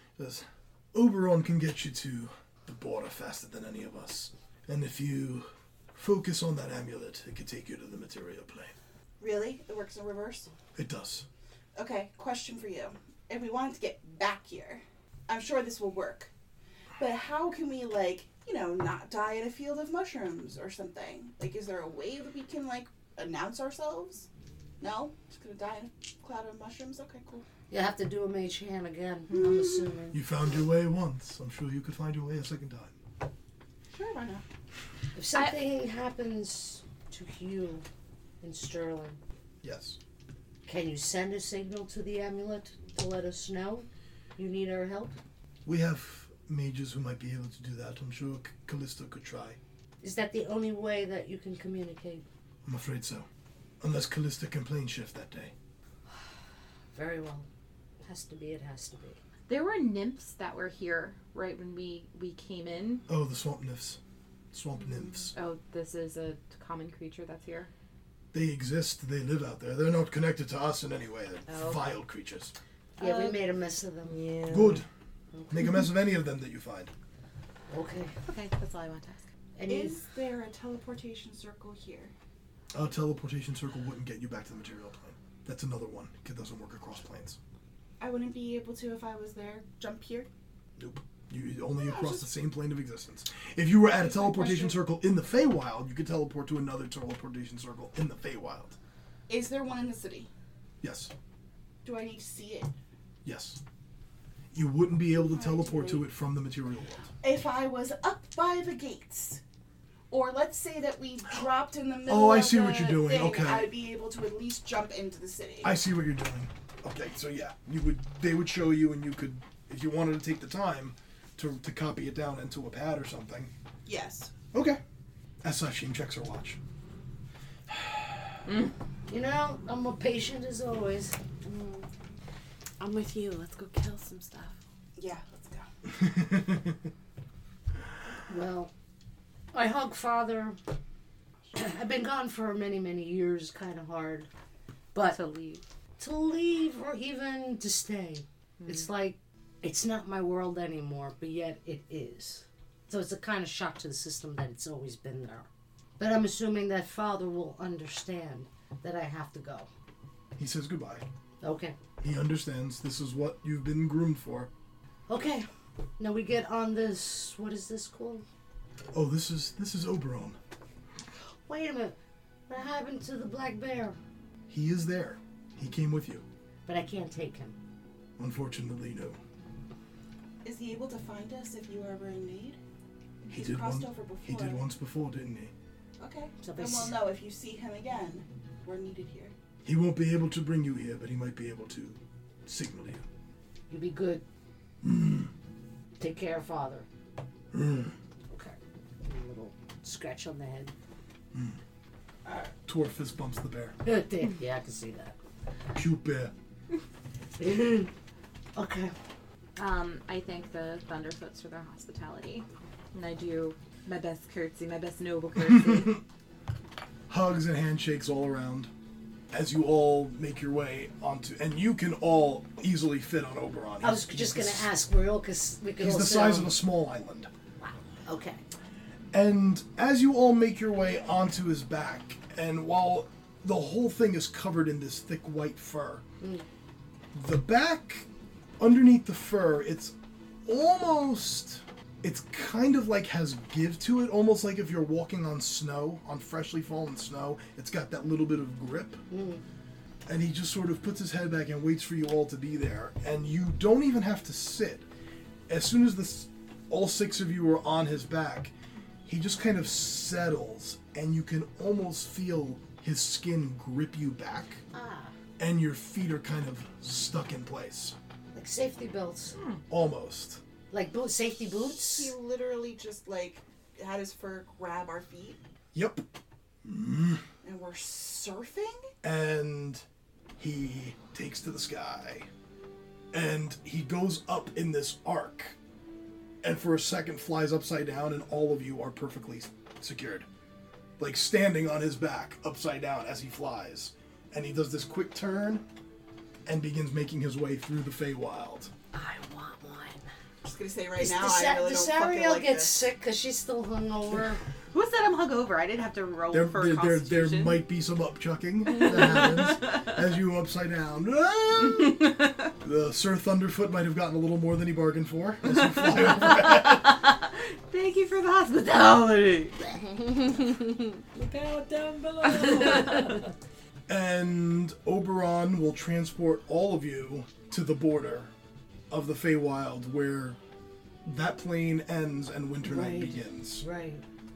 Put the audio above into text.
Says, Oberon can get you to the border faster than any of us, and if you focus on that amulet, it can take you to the material plane. Really? It works in reverse? It does. Okay, question for you. If we wanted to get back here, I'm sure this will work. But how can we, like, you know, not die in a field of mushrooms or something? Like, is there a way that we can, like, announce ourselves? No? Just gonna die in a cloud of mushrooms? Okay, cool. You have to do a mage hand again, I'm assuming. You found your way once. I'm sure you could find your way a second time. Sure, why not? If something happens to Hugh in Sterling, Yes. can you send a signal to the amulet to let us know you need our help? We have mages who might be able to do that. I'm sure C- Callisto could try. Is that the only way that you can communicate? I'm afraid so. Unless Callista can plane shift that day. Very well. Has to be, it has to be. There were nymphs that were here right when we we came in. Oh, the swamp nymphs. Swamp nymphs. Oh, this is a common creature that's here. They exist. They live out there. They're not connected to us in any way. They're Oh. vile creatures. Yeah, Uh, we made a mess of them. Yeah. Good. Make a mess of any of them that you find. Okay. Okay, that's all I want to ask. And you- Is there a teleportation circle here? Our teleportation circle wouldn't get you back to the material plane. That's another one. It doesn't work across planes. I wouldn't be able to if I was there. Jump here? Nope. You only across the same plane of existence. If you were at a Just a teleportation question. circle in the Feywild, you could teleport to another teleportation circle in the Feywild. Is there one in the city? Yes. Do I need to see it? Yes. You wouldn't be able to teleport to it from the material world. If I was up by the gates, or let's say that we dropped in the middle Oh, I of see the what you're doing, thing, okay. I'd be able to at least jump into the city. I see what you're doing. Okay, so yeah, you would they would show you, and you could, if you wanted to take the time, to, to copy it down into a pad or something. Yes. Okay. As such, she checks her watch. You know, I'm a patient as always. I'm with you. Let's go kill some stuff. Yeah, let's go. Well, I hug father. I've been gone for many, many years, kind of hard. But to leave. to leave or even to stay. It's like it's not my world anymore, but yet it is. So it's a kind of shock to the system that it's always been there. But I'm assuming that father will understand that I have to go. He says goodbye. Okay. He understands this is what you've been groomed for. Okay. Now we get on this what is this called? Oh, this is this is Oberon. Wait a minute. What happened to the black bear? He is there. He came with you. But I can't take him. Unfortunately, no. Is he able to find us if you are ever in need? He He's did crossed one. over before. He did once before, didn't he? Okay. So then we'll basi- know if you see him again. We're needed here. He won't be able to bring you here, but he might be able to signal you. You be good. Take care, father. okay. A little scratch on the head. Tor fist bumps the bear. Good thing. Yeah, I can see that. Cute bear. okay. Um, I thank the Thunderfoots for their hospitality, and I do my best curtsy, my best noble curtsy. Hugs and handshakes all around as you all make your way onto. And you can all easily fit on Oberon. I was He's- just he's gonna the s- ask. We're all cause we could He's all the sit size on- of a small island. Okay. And as you all make your way onto his back, and while the whole thing is covered in this thick white fur, the back underneath the fur, it's almost it's kind of like has give to it, almost like if you're walking on snow, on freshly fallen snow, it's got that little bit of grip. And he just sort of puts his head back and waits for you all to be there. And you don't even have to sit. As soon as this, all six of you are on his back, he just kind of settles and you can almost feel his skin grip you back and your feet are kind of stuck in place Like safety belts. almost Like boot safety He boots. literally just like had his fur grab our feet, yep and we're surfing. and he takes to the sky and he goes up in this arc and for a second flies upside down and all of you are perfectly s- secured like standing on his back upside down as he flies and he does this quick turn and begins making his way through the Feywild. I want one. I'm just gonna say right Does now, Sa- I really does don't fucking Ariel like get this. sick because she's still hungover? Who said I'm hungover? I didn't have to roll There, for there, there, there constitution. might be some upchucking that happens as you upside down. the Sir Thunderfoot might have gotten a little more than he bargained for. as you fly over. Thank you for the hospitality. Look out down below. and Oberon will transport all of you to the border of the Feywild, where that plane ends and Winter Night Right. begins. right.